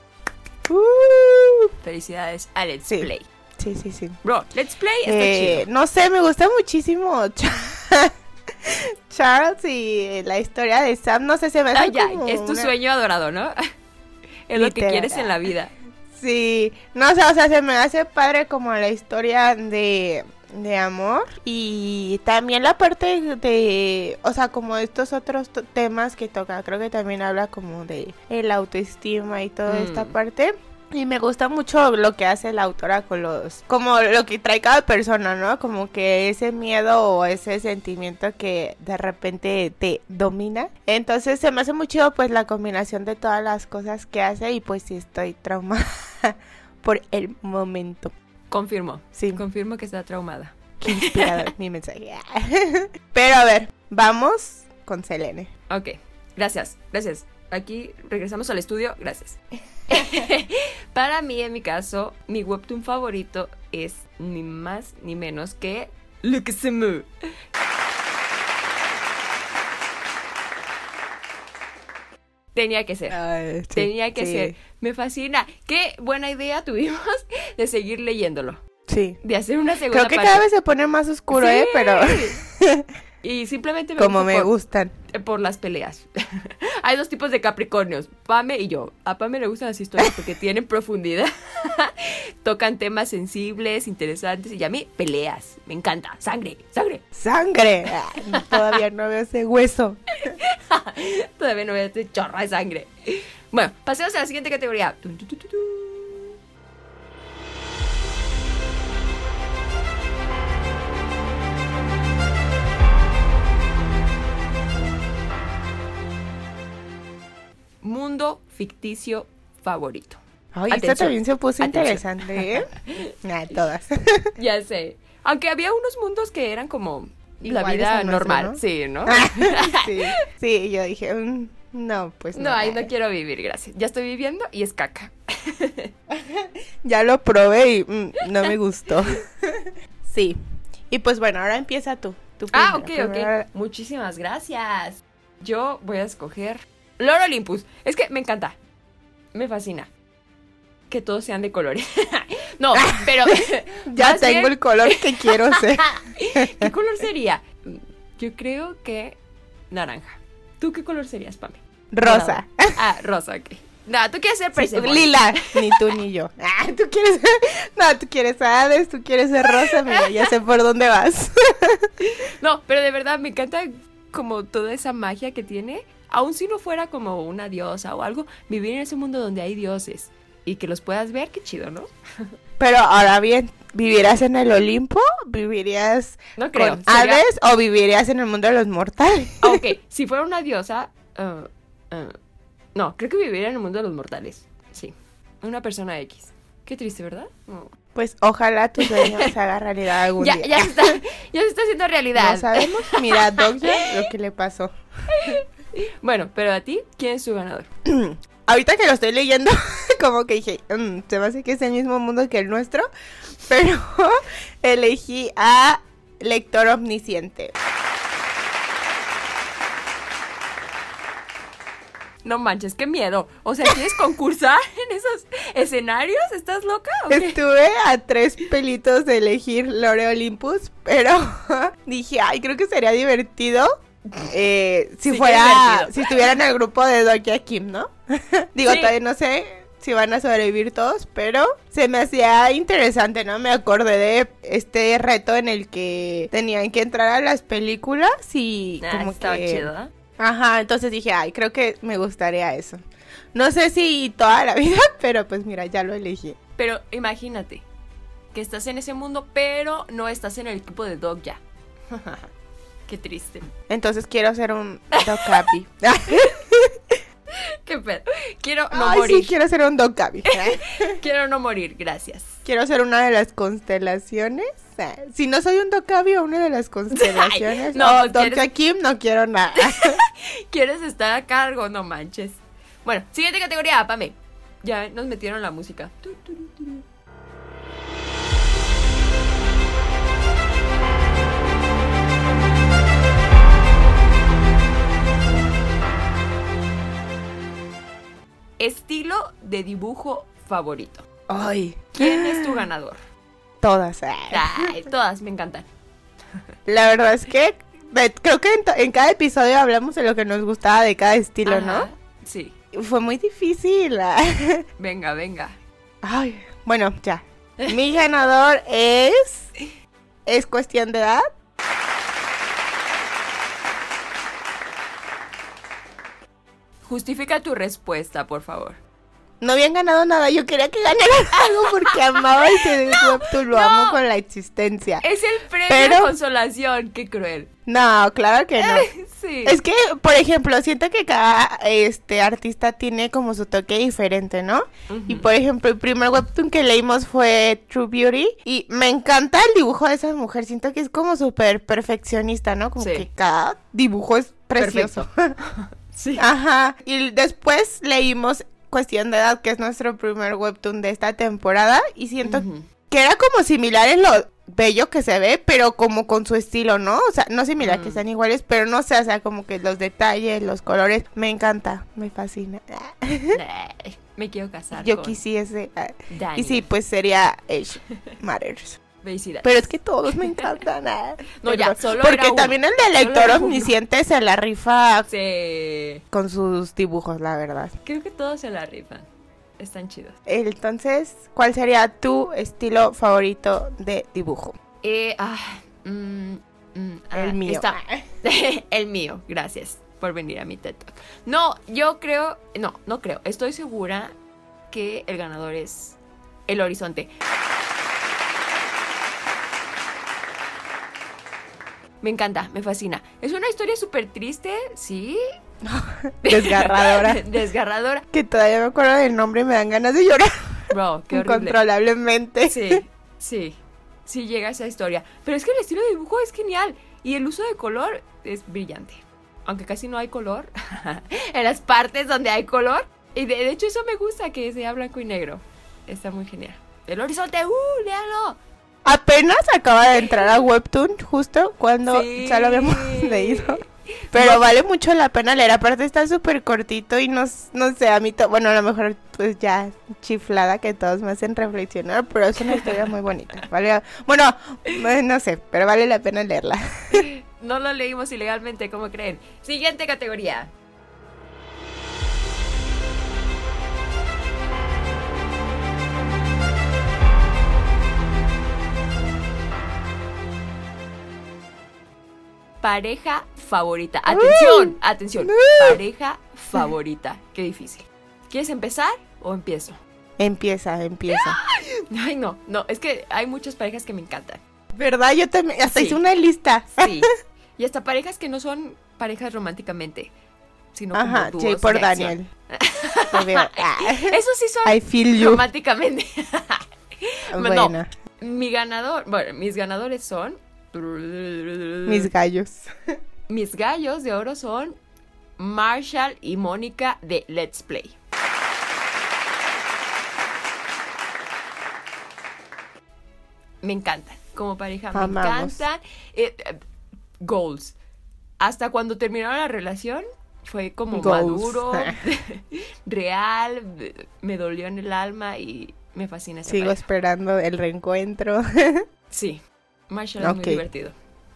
Uh, Felicidades a Let's Sí. Play. sí, sí, sí. Bro, Let's Play está Eh, chido. no sé, me gusta muchísimo Cha- Charles y la historia de Sam. No sé, se me hace ya, como es tu una- sueño adorado, ¿no? es lo que quieres en la vida. Sí, no sé, o sea, se me hace padre como la historia de, de amor y también la parte de, o sea, como estos otros temas que toca, creo que también habla como de el autoestima y toda esta Mm. parte. Y me gusta mucho lo que hace la autora con los, como lo que trae cada persona, ¿no? Como que ese miedo o ese sentimiento que de repente te domina. Entonces se me hace muy chido pues la combinación de todas las cosas que hace y pues sí estoy traumada por el momento. Confirmo. Sí, Confirmo que está traumada. qué inspirador mi mensaje. Pero a ver, vamos con Selene. Ok, gracias, gracias. Aquí regresamos al estudio, gracias. Para mí, en mi caso, mi webtoon favorito es ni más ni menos que Look Samu. Tenía que ser. Tenía que ser. Me fascina. Qué buena idea tuvimos de seguir leyéndolo. Sí. De hacer una segunda Creo que parte. cada vez se pone más oscuro, Sí. ¿eh? Pero Y simplemente me como gusta me por- gustan. eh, por las peleas. Hay dos tipos de Capricornios, Pame y yo. A Pame le gustan las historias porque tienen profundidad, tocan temas sensibles, interesantes y a mí peleas. Me encanta, sangre, sangre. ¡Sangre! Ay, todavía no veo ese hueso. Todavía no veo este chorro de sangre. Bueno, pasemos a la siguiente categoría. Mundo ficticio favorito. Ay, Atención. esta también se puso Atención. interesante, ¿eh? Nah, todas. Ya sé. Aunque había unos mundos que eran como la vida nuestro, normal, ¿no? sí, ¿no? sí, sí, yo dije, mm, no, pues no. No, ahí no quiero vivir, gracias. Ya estoy viviendo y es caca. Ya lo probé y mm, no me gustó. sí. Y pues bueno, ahora empieza tú. tú Ah, ok, primero, ok. Muchísimas gracias. Yo voy a escoger Lord Olympus. Es que me encanta. Me fascina. Que todos sean de colores. no, pero. Ya tengo bien, el color que quiero ser. ¿Qué color sería? Yo creo que naranja. ¿Tú qué color serías, Pame? Rosa. Ah, rosa, ok. No, tú quieres ser Sí, lila, ni tú ni yo. Ah, tú quieres No, tú quieres Hades, tú quieres ser rosa, mira, ya sé por dónde vas. No, pero de verdad me encanta como toda esa magia que tiene. Aun si no fuera como una diosa o algo, vivir en ese mundo donde hay dioses y que los puedas ver, qué chido, ¿no? Pero ahora bien, ¿vivirías en el Olimpo? ¿Vivirías No creo. con sería- Hades o vivirías en el mundo de los mortales? Ah, ok, si fuera una diosa, ah, no, creo que viviría en el mundo de los mortales. Sí, una persona X. Qué triste, ¿verdad? No. Pues ojalá tu sueño se haga realidad algún Ya, día. ya, se está, ya se está haciendo realidad. No sabemos. Mira, Dogja, lo que le pasó. Bueno, pero a ti, ¿quién es su ganador? Ahorita que lo estoy leyendo, como que dije, "Mm, se me hace que es el mismo mundo que el nuestro, pero elegí a Lector Omnisciente. No manches, qué miedo. O sea, ¿quieres concursar en esos escenarios? ¿Estás loca o qué? Estuve a tres pelitos de elegir Lore Olympus, pero dije, ay, creo que sería divertido eh, si Sí, fuera, si estuviera en el grupo de Doja Kim, ¿no? Digo, Sí. todavía no sé si van a sobrevivir todos, pero se me hacía interesante, ¿no? Me acordé de este reto en el que tenían que entrar a las películas y Ah, como estaba que chido, ¿eh? Ajá, entonces dije, ay, creo que me gustaría eso. No sé si toda la vida, pero pues mira, ya lo elegí. Pero imagínate que estás en ese mundo, pero no estás en el equipo de Dog ya. Qué triste. Entonces quiero ser un Dog Happy. Qué pedo. Quiero no Ay, morir. sí, quiero ser un Happy. Quiero no morir, gracias. quiero ser una de las constelaciones. Si no soy un Happy o una de las constelaciones, no, no, Dog quieres- Kim, no quiero nada. ¿Quieres estar a cargo? No manches. Bueno, siguiente categoría, Pame. Ya nos metieron la música. Estilo de dibujo favorito. Ay, ¿Quién es tu ganador? todas. ay. Ay, todas me encantan. La verdad es que creo que en, cada episodio hablamos de lo que nos gustaba de cada estilo, Ajá, Sí. ¿no? Fue muy difícil. ah. Venga, venga. Ay, bueno, ya. Mi ganador es. Es cuestión de edad. Justifica tu respuesta, por favor. No habían ganado nada. Yo quería que ganaran algo porque amaba ese webtoon. Lo no. amo con la existencia. Es el premio Pero- de consolación. Qué cruel. No, claro que no. Sí. Es que, por ejemplo, siento que cada este artista tiene como su toque diferente, ¿no? Y por ejemplo, el primer webtoon que leímos fue True Beauty y me encanta el dibujo de esa mujer. Siento que es como súper perfeccionista, ¿no? Como Sí. que cada dibujo es precioso. Sí. Ajá. Y después leímos Cuestión de Edad, que es nuestro primer webtoon de esta temporada y siento que era como similar en lo bello que se ve, pero como con su estilo, ¿no? O sea, no similar que sean iguales, pero no sé, o sea, como que los detalles, los colores, me encanta, me fascina. Me quiero casar. Yo con quisiese. Daniel. Y sí, pues sería Age Matters. Felicidades. Pero es que todos me encantan. ah. No, ya, solo Porque uno. también el de lector omnisciente se la rifa Sí. con sus dibujos, la verdad. Creo que todos se la rifan. Están chidos. Entonces, ¿cuál sería tu estilo favorito de dibujo? Eh, ah, mm, mm, ah, El mío. está- el mío, gracias por venir a mi TED Talk. No, yo creo, no, no creo, estoy segura que el ganador es El Horizonte. Me encanta, me fascina. Es una historia súper triste, sí. Desgarradora. Desgarradora. que todavía me acuerdo del nombre y me dan ganas de llorar Bro, qué horrible. incontrolablemente. Sí, sí, sí llega esa historia. Pero es que el estilo de dibujo es genial y el uso de color es brillante. Aunque casi no hay color en las partes donde hay color. Y de, de hecho eso me gusta que sea blanco y negro. Está muy genial. El horizonte, ¡uh! ¡Léalo! Apenas acaba de entrar a Webtoon justo cuando Sí. ya lo habíamos leído. Pero No. vale mucho la pena leer. Aparte está súper cortito y no, no sé, a mí, bueno, a lo mejor pues ya chiflada que todos me hacen reflexionar, pero es una historia muy bonita. Vale, bueno, eh, no sé, pero vale la pena leerla. No lo leímos ilegalmente, ¿cómo creen? Siguiente categoría. Pareja favorita. Atención, atención. Pareja favorita. Qué difícil. ¿Quieres empezar o empiezo? Empieza, empieza. Ay, no, no, es que hay muchas parejas que me encantan. ¿Verdad? Yo también, hasta Sí. hice una lista. Sí. Y hasta parejas que no son parejas románticamente, sino como Ajá, dúos sí, por. Daniel. Ah, Esos sí son I feel you. románticamente. No. Bueno, Mi ganador, bueno, mis ganadores son mis gallos. mis gallos de oro son Marshall y Mónica de Let's Play. Me encantan, como pareja, me encantan. Eh, eh, goals. Hasta cuando terminaron la relación, fue como Goals. maduro, real, me dolió en el alma y me fascina esa Sigo pareja. esperando el reencuentro. Sí, Marshall es muy divertido.